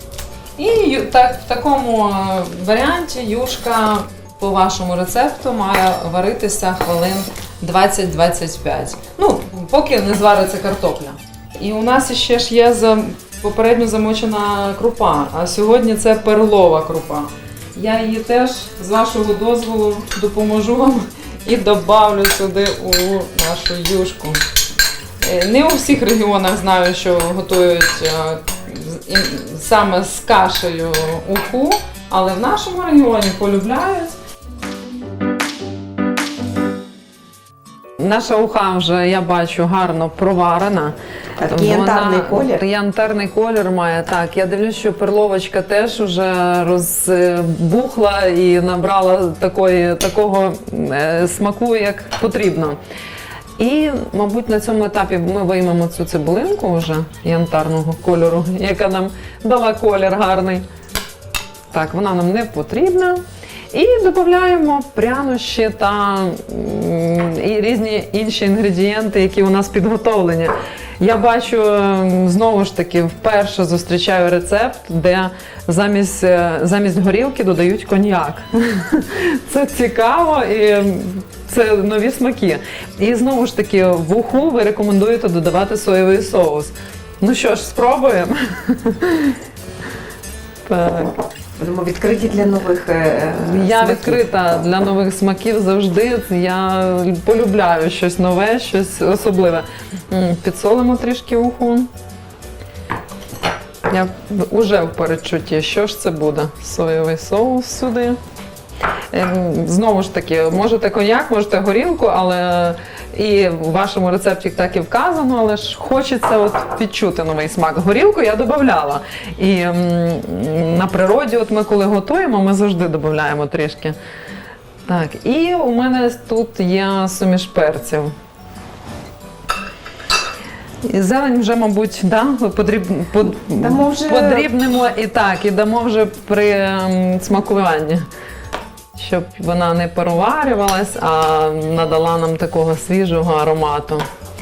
І так, в такому е, варіанті юшка по вашому рецепту має варитися хвилин 20-25. Ну, поки не звариться картопля. І у нас ще ж є попередньо замочена крупа, а сьогодні це перлова крупа. Я її теж з вашого дозволу допоможу вам і добавлю сюди у нашу юшку. Е, Не у всіх регіонах знаю, що готують е, саме з кашею уху, але в нашому регіоні полюбляють. Наша уха вже, я бачу, гарно проварена. Такий янтарний колір. Янтарний колір має, так. Я дивлюсь, що перловочка теж вже розбухла і набрала такої, такого е, смаку, як потрібно. І, мабуть, на цьому етапі ми виймемо цю цибулинку вже янтарного кольору, яка нам дала колір гарний. Так, вона нам не потрібна. І додаємо прянощі та і різні інші інгредієнти, які у нас підготовлені. Я бачу знову ж таки вперше зустрічаю рецепт, де замість, е, замість горілки додають коньяк. Це цікаво і це нові смаки. І знову ж таки, в уху ви рекомендуєте додавати соєвий соус. Ну що ж, спробуємо. Так. Будемо відкриті для нових. е, Я смаків. відкрита для нових смаків завжди. Я полюбляю щось нове, щось особливе. Підсолимо трішки уху. Я вже в передчутті, що ж це буде? Соєвий соус сюди. Ем, Знову ж таки, можете коньяк, можете горілку, але і в вашому рецепті так і вказано, але ж хочеться от відчути новий смак. Горілку я додавала. І м, на природі, от ми коли готуємо, ми завжди додаємо трішки. Так, і у мене тут є суміш перців. І зелень вже, мабуть, да, подріб... под... Дамо вже- подрібнемо і так, і дамо вже при ем, смакуванні щоб вона не переварювалась, а надала нам такого свіжого аромату.